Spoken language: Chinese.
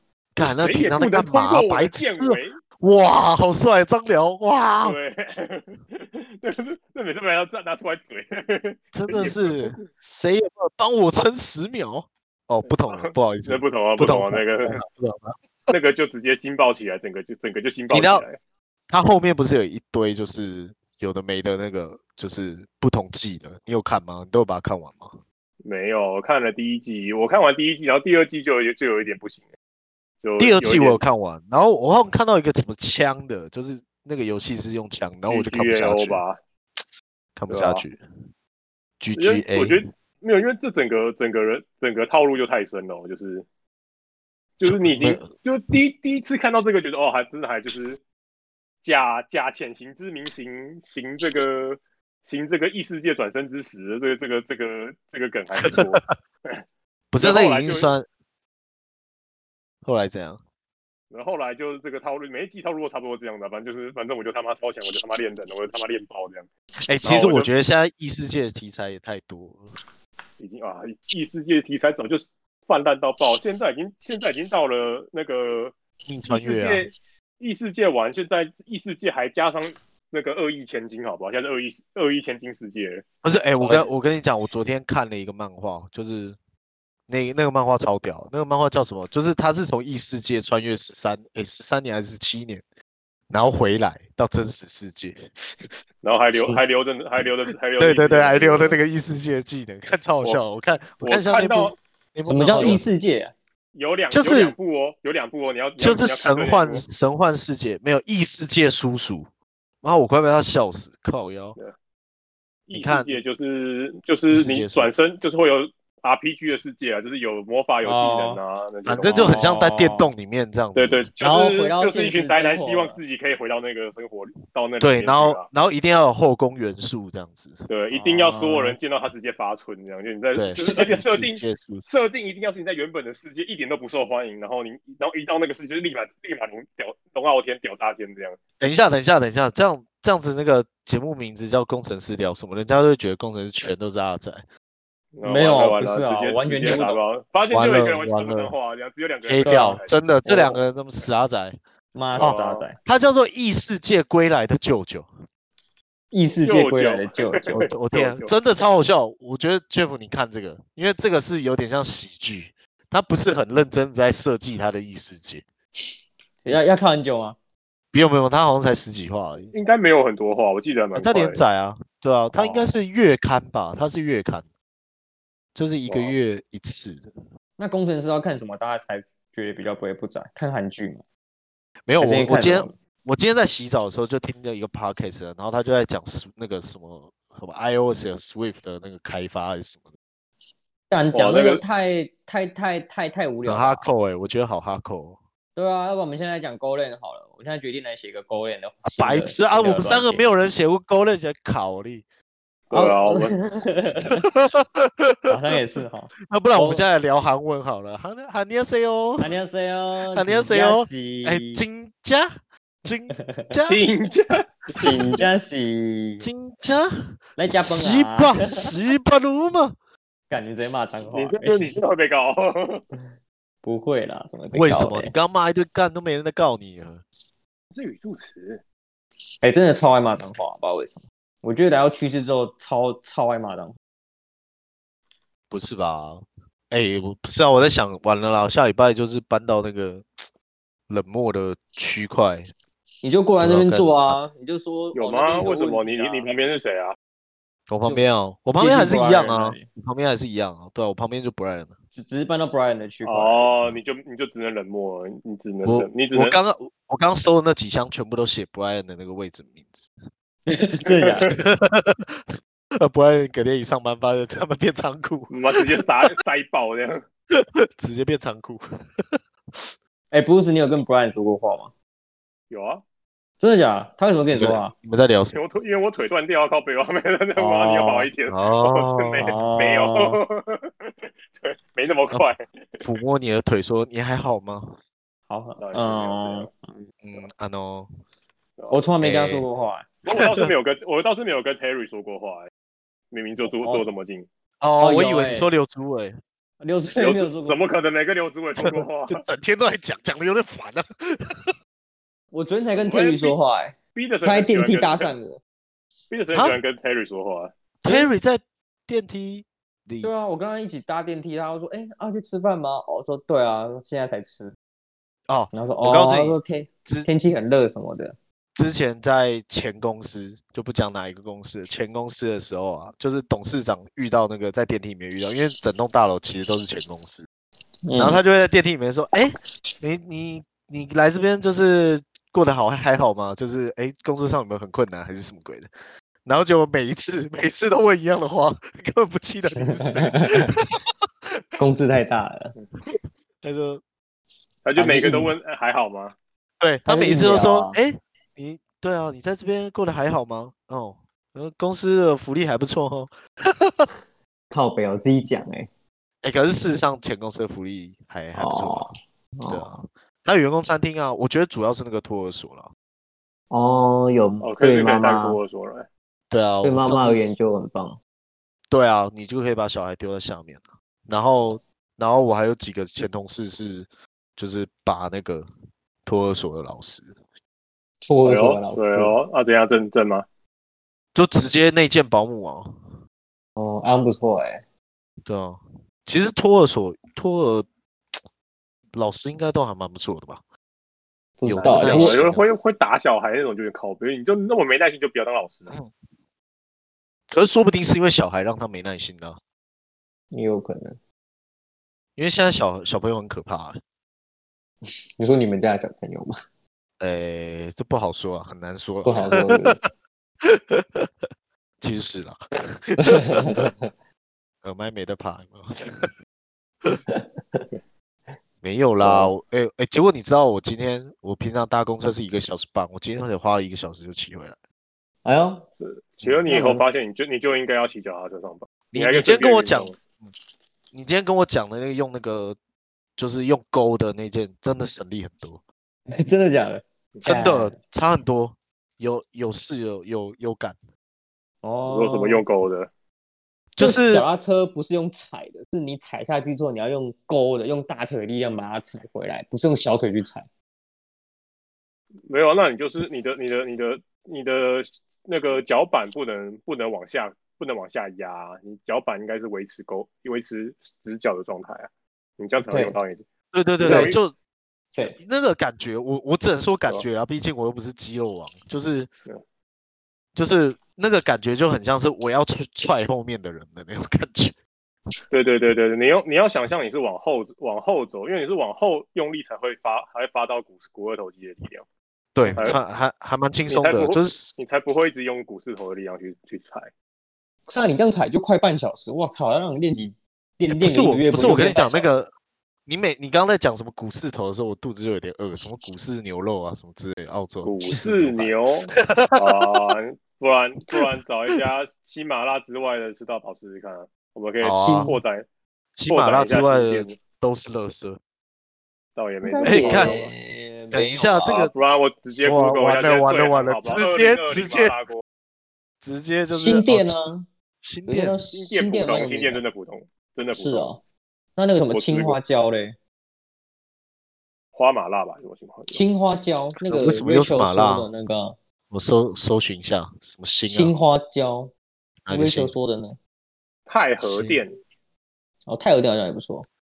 看那谁平也常不在能干通嘛啊过？我白的痴啊剑哦！围。哇，好帅，张辽！哇， 对，那是那每次把它拿拿出来嘴，真的是谁有没有帮我撑十秒？哦，不同 了，不好意思那，不同啊，不同同啊，了不那同个了不同了。那个就直接新爆起来，整个就整个就新爆你起知道来。他后面不是有一堆就是有的没的那个，就是不同季的，你有看吗？你都有把它看完吗？没有，我看了第一季，我看完第一季，然后第二季就有就有一点不行了，就第二有季一我点有看完，然后我好像看到一个什么枪的，就是那个游戏是用枪，然后我就看不下 GGAO 去，吧。看不对下啊去。我觉得 GGA，我觉得没有，因为这整个整个人整个套路就太深了，就是就是你已经就第一第一次看到这个，觉得哦，还真的还就是假假潜行之名行行这个行这个异世界转身之时，这个这个这个这个梗 还不错。不是然后那后来已经就算。后来怎样？然后后来就是这个套路，每一季套路都差不多这样的，反正就是反正我就他妈超强，我就他妈练人，我就他妈练爆这样。哎、其实后我我就觉得现在异世界的题材也太多了。已经啊，异世界题材早就泛滥到爆，现在已经现在已经到了那个逆穿异世越啊，界，异世界完，现在异世界还加上那个恶意千金，好不好？现在是恶意恶意千金世界了，不是？哎、我超跟我跟你讲，我昨天看了一个漫画，就是那那个漫画超屌，那个漫画叫什么？就是他是从异世界穿越十三哎十三年还是十七年，然后回来到真实世界。然后还留是还留着还留着还留着对对对，还留着那个。个异世界的技能，看超好我笑。我看我我看像那看部到那部什么漫叫画异有世界、啊？有两就是有两部哦，有两部哦，你要你要就是你神要看这两幻部哦神幻世界，没有异世界叔叔。然后我快被他笑死，靠腰！异你看世界就是就异是世界你是转身就是会有 RPG 的世界啊，就是有魔法有技能啊，那些东西哦反正就很像在电哦动里面这样子。对对，就然后是回到就是现一群实宅男，生活希望了自己可以回到那个生活到那里对，面然去后啊然后一定要有后宫元素这样子。对，一定要所有人见到他直接发春这样，就你在哦对，呃就是而且设定世界树设定一定要是你在原本的世界一点都不受欢迎，然后你然后一到那个世界就立马立马龙屌龙傲天屌炸天这样，等一下，等一下，等一下，这样这样子，那个节目名字叫《工程师聊什么》，人家就会觉得工程师全都是阿仔。然后没有完了完不了，是啊直接完全直接听不打懂包，发现完就有了一个人完全完不了生化，然后只有两个人黑对啊掉，真的，这哦两个人他们死阿仔。妈哦傻仔，他叫做异世界归来的舅舅。异世界归来的舅舅我，我舅天啊舅，真的超好笑。我觉得 Jeff，你看这个，因为这个是有点像喜剧，他不是很认真地在设计他的异世界。要要看很久啊吗？没有没有，他好像才十几话而已。应该没有很多话，我记得还蛮他快连的载啊，对啊，他应该哦是月刊吧？他是月刊，就是一个哇月一次。那工程师要看什么，大家才觉得比较不会不宰？看韩剧吗？没有，我还是因为我看哦今什天么我今天在洗澡的时候就听到一个 podcast，然后他就在讲 Sw- 那个什么什么 iOS 有 Swift 的那个开发还是什么的，哦但讲那那个个太太太太太无聊很了哈吧。扣哎，我觉得好哦哈扣。对啊，要不然我们现在讲 Golan 好了。我现在决定来写一个 Golan 的新的。白痴啊！新我的们三个软没有人写过勾勒写考虑，对啊，我们件。好哦像也是哈。 那不然我我们现在聊韩文好了。韩韩尼亚 C 哦， 안녕하세요， 안녕하세요 哎， 진 金家金 家定价啊哎 진짜씨，金家来加西班啊！巴西巴鲁嘛？ 感觉直接骂脏话。哎你这就是你是会 被告。不会啦，怎么被为告什么嘞你？刚骂一堆干都没人在告你啊？是语助词，哎、真的超爱骂脏话，不知道为什么。我觉得来到趋势之后，超超爱骂脏话。不是吧？哎，我不是啊，我在想，完了啦，下礼拜就是搬到那个冷漠的区块，你就过来不那知道边该坐怎么啊，你就说有哦那吗？边有为什么问你题你啊你旁边是谁啊？我旁就边哦，我旁接边还近是一 Brian 样那啊里，我旁边还是一样啊，对啊，我旁边就 Brian 了。只只是搬到 Brian 的区块？哦，你就你就只能冷漠了，你只能我忍你只能我刚刚我刚收的那几箱全部都写 Brian 的那个位置名字，这样呃，Brian 隔天一上班发现他们变仓库， 妈直接 塞塞爆这样。直接变仓库。哎、b r u c e 你有跟 Brian 说过话吗？有啊，真的假的？他为什么啊跟你说话？你们在聊什因为我腿因为我腿断掉，靠北我还没在那挖你好一 点么？。哦，真没 没有，对，没那么快。哦抚摸你的腿说你还好吗？ 好狠，那也是嗯，嗯，啊 no，我从来没跟他说过话、哎我倒是没有跟 我倒是没有跟 Terry 说过话，欸明明就坐哦坐这么近，哦，哦我有以为欸你说刘 祖伟，六岁刘没有说过怎。么可能没跟刘子伟说过 话？就整天都在讲，讲的有点烦啊。我昨天才跟 Terry 说话、哎，逼的他在电梯搭，讪啊我。 逼的很喜欢跟 Terry 说话。 Terry 在电梯里对，啊，我跟他一起搭电梯，他就说：“哎、啊，去吃饭吗？”哦，说对啊，现在才吃。哦，然后说：“我告哦，诉你他说天之天气很热什么的。之前在前公司就不讲哪一个公司，前公司的时候啊，就是董事长遇到那个在电梯里面遇到，因为整栋大楼其实都是前公司，”然然嗯后他就会在电梯里面说：“哎、你你你来这边就是过得好还好吗？就是哎、工作上有没有很困难还是什么鬼的？”然后结果每一次每一次都问一样的话，根本不记得你是 谁。公司嗯太大了，他说他啊就每个嗯都问哎还好吗？：“对他他就每一硬次都聊说啊，哎、你对啊，你在这边过得还好吗？哦，呃公司的福利还不错哦。”靠北我自己讲哎、哎、可是事实上前公司的福利还还不错啊、对哦啊。还有员工餐厅啊，我觉得主要是那个托儿所啦。哦，有哦，可对是可妈以单妈说说了。对啊，对我妈上妈次而言就很棒。对啊，你就可以把小孩丢在下面了然后，然后我还有几个前同事是，就是把那个托儿所的老师，托哎儿所呦的，老对师哦，啊，怎样正正吗？就直接内建保姆啊。哦，安不错哎、对啊，其实托儿所托儿老师应该都还蛮不错的吧？不知有道那哎、种我有人会会打小孩那种就有点靠背，你就那么没耐心就不要当老师了。可是说不定是因为小孩让他没耐心的啊、也有可能。因为现在小小朋友很可怕、欸，你说你们家的小朋友吗？诶，这不好说啊，很难说不啊。好说对不对。其实是啦，耳麦没得爬 有没有没有啦，哦我哎哎、结果你知道我今天我平常搭公车是一个小时半，我今天才花了一个小时就骑回来。 哎呦， 只有你以后嗯发现，你就你就应该要骑脚踏车上班。你还你可以今天随便跟我运讲嗯动，你今天跟我讲的那个用那个就是用勾的那件，真的省力很多，真的假的？哎真的干差很多，有有事有有有感，哦，说什么用钩的，就就是脚踏车不是用踩的，是你踩下去之后，你要用勾的，用大腿力量把它踩回来，不是用小腿去踩。没有啊？那你就是你的你的你的你的那个脚板不能不能往下不能往下压啊，你脚板应该是维持勾维持直角的状态啊。你这样才会对用到你。对对对对对，就对，那个感觉，我我只能说感对啊觉啊，毕竟我又不是肌肉王，就是对啊就是那个感觉就很像是我要去踹后面的人的那种感觉，对对对对对，你用你要想象你是往后往后走，因为你是往后用力才会发，还会发到股股二头肌的力量，对，还算还还蛮轻哎你松才的，不会就是你才不会一直用股四头的力量去去踩。不是啊，你这样踩就快半小时，我操，要让你练几练哎不练是个一我个月，不是就我跟你练半讲那小时个，你每你刚刚在讲什么股市头的时候，我肚子就有点饿，什么股市牛肉啊什么之类的，澳洲股市市牛排 牛啊，不然不然找一家喜马拉之外的吃到饱试试看啊，我们可以好啊拓展，喜拓马展拉一下之外新的店都是垃圾。倒也没应多该哎也少看吧没等一有啊啊下吧这个不然我直接哇 Google 啊一下完了现在完了最完了好吧直接2020直接麻辣锅直接就是新店哦啊，新有一家店叫新新店店普蛮有通，名新店的真的普通，真的普是通。哦，那那个什么我吃青过花椒嘞，花马辣吧，什么情况？青花椒那个为什么又是 Rachel 麻辣说的那个我搜搜寻一下什么新青啊，花椒哪个新，Rachel？说的呢，太和店哦，太和店好像也不错，